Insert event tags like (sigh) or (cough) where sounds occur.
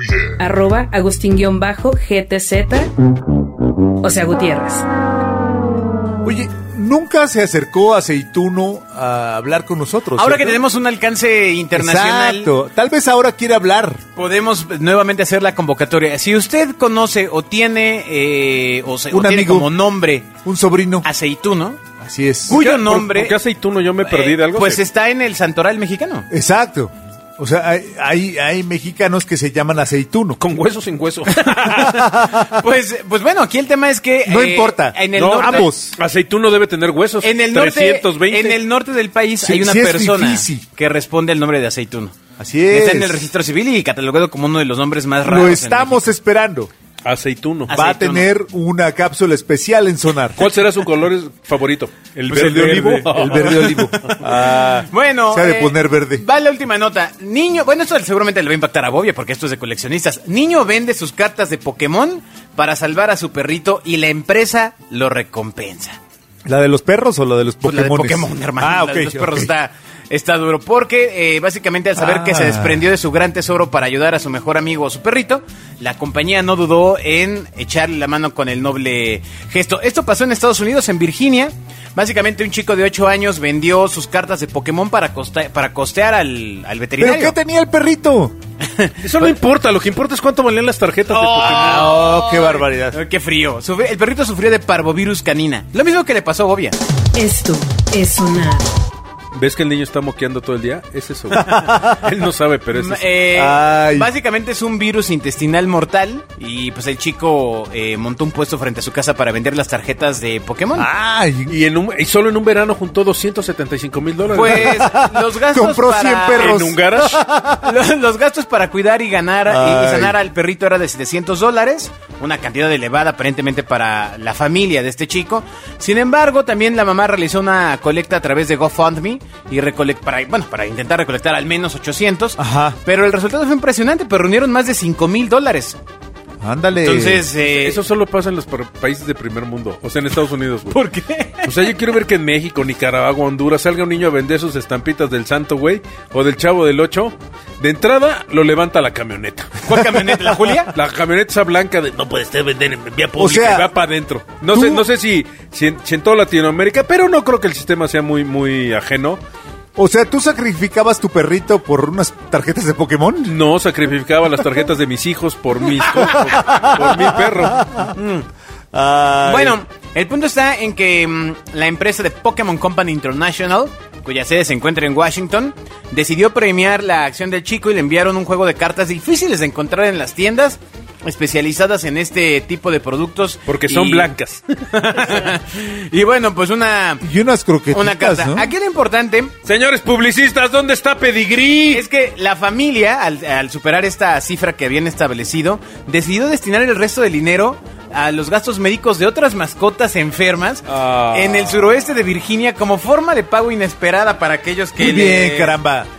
arroba Agustín-GTZ, o sea Gutiérrez. Oye, nunca se acercó Aceituno a hablar con nosotros. Ahora que ¿cierto? tenemos un alcance internacional, Exacto. Tal vez ahora quiere hablar. podemos nuevamente hacer la convocatoria. Si usted conoce o tiene, eh, o, se- o Un tiene amigo. como nombre Un sobrino. aceituno, Así es. Uy. cuyo ¿Por- nombre- ¿Por qué aceituno? Yo me perdí de eh, algo. pues Sí. está en el santoral (laughs) mexicano. Exacto. O sea, hay, hay, hay mexicanos que se llaman aceituno. (laughs) (laughs) Con hueso sin hueso. Pues, pues bueno, aquí el tema es que... eh, No importa. En el No, norte, ambos. (laughs) Aceituno debe tener huesos. En el, norte, 320. en el norte del país Sí, hay una sí es persona difícil. que responde el nombre de aceituno. Así es. Está en el registro civil y catalogado como uno de los nombres más raros. Lo en estamos esperando. Aceituno. Ace- Va a Aceituno. tener una cápsula especial en Sonar. ¿Cuál será su color es- favorito? ¿El Pues el de verde olivo, el verde olivo. Ah, Bueno, eh, Se ha de poner verde. Va la última nota. Niño, bueno, esto seguramente le va a impactar a Bobia porque esto es de coleccionistas. Niño vende sus cartas de Pokémon para salvar a su perrito y la empresa lo recompensa. ¿La de los perros o la de los Pues Pokémon? la de Pokémon, hermano. Ah, La ok. de los perros ok. está, está duro. Porque eh, básicamente al saber que se Ah. desprendió de su gran tesoro para ayudar a su mejor amigo o su perrito, la compañía no dudó en echarle la mano con el noble gesto. Esto pasó en Estados Unidos, en Virginia. Básicamente un chico de 8 años vendió sus cartas de Pokémon para, costa- para costear al, al ¿Pero veterinario. qué tenía el perrito? (laughs) Eso no importa, lo que importa es cuánto valían las tarjetas de Pokémon. Oh, qué barbaridad. Ay, Qué frío. Sufri- El perrito sufrió de parvovirus canina. Lo mismo que le pasó a Bobia. Esto es sonar. ¿Ves que el niño está moqueando todo el día? Es eso. güey. Él no sabe, pero es Mm, eso. eh, Ay. básicamente es un virus intestinal mortal y pues el chico eh, montó un puesto frente a su casa para vender las tarjetas de Pokémon. Ah. Ay, Y, en un- y solo en un verano juntó 275 mil dólares. (laughs) Pues los gastos Compró 100 para perros. (laughs) ¿En un garage? (laughs) los, los gastos para cuidar y ganar y- y Ay. sanar al perrito era de 700 dólares, una cantidad elevada aparentemente para la familia de este chico. Sin embargo, también la mamá realizó una colecta a través de GoFundMe y recolec- para, bueno, para intentar recolectar al menos 800. Ajá. Pero el resultado fue impresionante, pero reunieron más de 5 mil dólares. ándale. Entonces, eh, Eso solo pasa en los par- países de primer mundo. O sea, en Estados Unidos, güey. ¿por qué? O sea, yo quiero ver que en México, Nicaragua, Honduras salga un niño a vender sus estampitas del santo, güey, o del chavo del 8. De entrada, lo levanta la camioneta. ¿Cuál camioneta? ¿La Julia? La camioneta esa blanca de no puede usted vender en vía pública sea, y va para adentro. No tú- sé, no sé si, si en, si en toda Latinoamérica, pero no creo que el sistema sea muy, muy ajeno. O sea, ¿tú sacrificabas tu perrito por unas tarjetas de Pokémon? No sacrificaba las tarjetas de mis hijos por mis co- por, por mi perro. Ay. Bueno, el punto está en que mm, la empresa de Pokémon Company International, cuya sede se encuentra en Washington, decidió premiar la acción del chico y le enviaron un juego de cartas difíciles de encontrar en las tiendas especializadas en este tipo de productos. Porque son Y- blancas. (laughs) y bueno, pues una, Y unas croquetitas, una carta. ¿no? Aquí lo importante Señores publicistas, ¿dónde está Pedigrí? Es que la familia, al, al superar esta cifra que habían establecido, decidió destinar el resto del dinero a los gastos médicos de otras mascotas enfermas Ah. en el suroeste de Virginia como forma de pago inesperada para aquellos que Muy le bien, caramba.